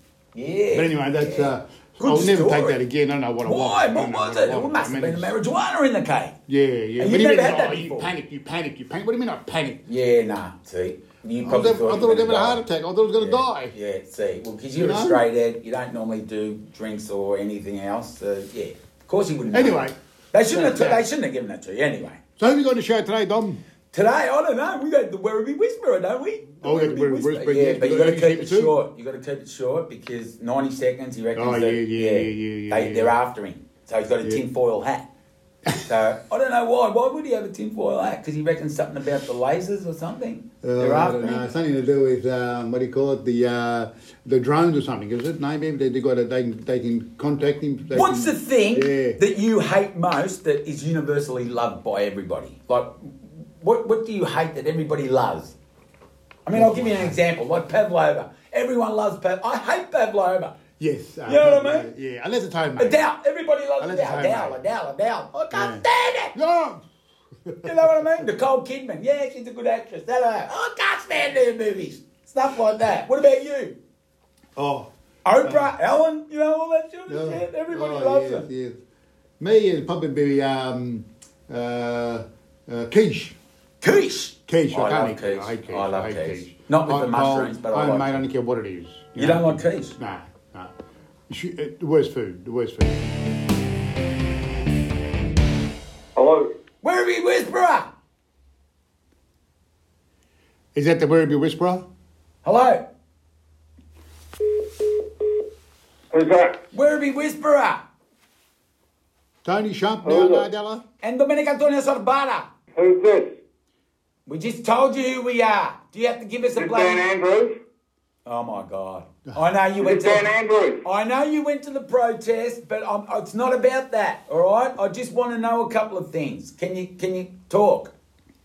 yeah. But anyway, that's. yeah. Uh, Good I'll never story. take that again. I don't know what I was. Why? I What don't know was I it? was. It must I have mean, been the it's- marijuana in the cake. Yeah, yeah. What And do you've you mean, never had that oh, you before. panic, you panic, you panic. What do you mean I panic? Yeah, nah. See, you I, was, probably I thought I you were was gonna having a die. heart attack. I thought I was going to die. Yeah, yeah, see, well, because you're You a know? straight head, you don't normally do drinks or anything else. So yeah, of course you wouldn't. know. Anyway, they shouldn't have. that's that. they shouldn't have given it to you anyway. So, who have you got on the show today, Dom? Today, I don't know. We got the Werribee Whisperer, don't we? Oh, we got the Werribee Whisperer, Yeah, yes, but we you got to got keep it Whisperer too. short. You got to keep it short because ninety seconds. He reckons. Oh, that- yeah, yeah, yeah, yeah, They, yeah. They're after him, so he's got a Yeah. tinfoil hat. so I don't know why. Why would he have a tinfoil hat? Because he reckons something about the lasers or something. they're Uh, I after don't know. him. Something to do with um, what do you call it? The uh, the drones or something, is it? No, maybe they, they got a, they, they can contact him. They What's the can- thing Yeah. that you hate most that is universally loved by everybody? Like, what, what do you hate that everybody loves? I mean, I'll give you an example, like Pavlova. Everyone loves Pavlova. I hate Pavlova. yes. Uh, You know what I mean? Yeah, unless it's home. mate. Adele. Everybody loves Unless it's Adele. homemade. Adele, Adele, Adele. Oh, I can't stand No. it. You know what I mean? Nicole Kidman. Yeah, she's a good actress. That, that. Oh, I can't stand her movies. Stuff like that. What about you? Oh. Oprah, Ellen, you know, all that sort No. of shit. Everybody Oh, yes, loves them. yes. Me is probably be um, uh, uh, quiche. Quiche. Quiche. I, I, love can't eat quiche. I hate quiche. I love hate quiche. Not with Hot, the mushrooms, cold, but I homemade, like I don't care what it is. You don't like quiche? Nah, nah. Sh- uh, The worst food. The worst food. Hello. Werribee Whisperer. Is that the Werribee Whisperer? Hello. Who's that? Werribee Whisperer. Tony Shump, Hello. now Nardella? And Domenico Antonio Sorbara. Who's this? We just told you who we are. Do you have to give us a Is it Dan bloody... Andrews? Oh, my God. I know you went Is it to... Dan The... Andrews? I know you went to the protest, but I'm, it's not about that, all right? I just want to know a couple of things. Can you can you talk?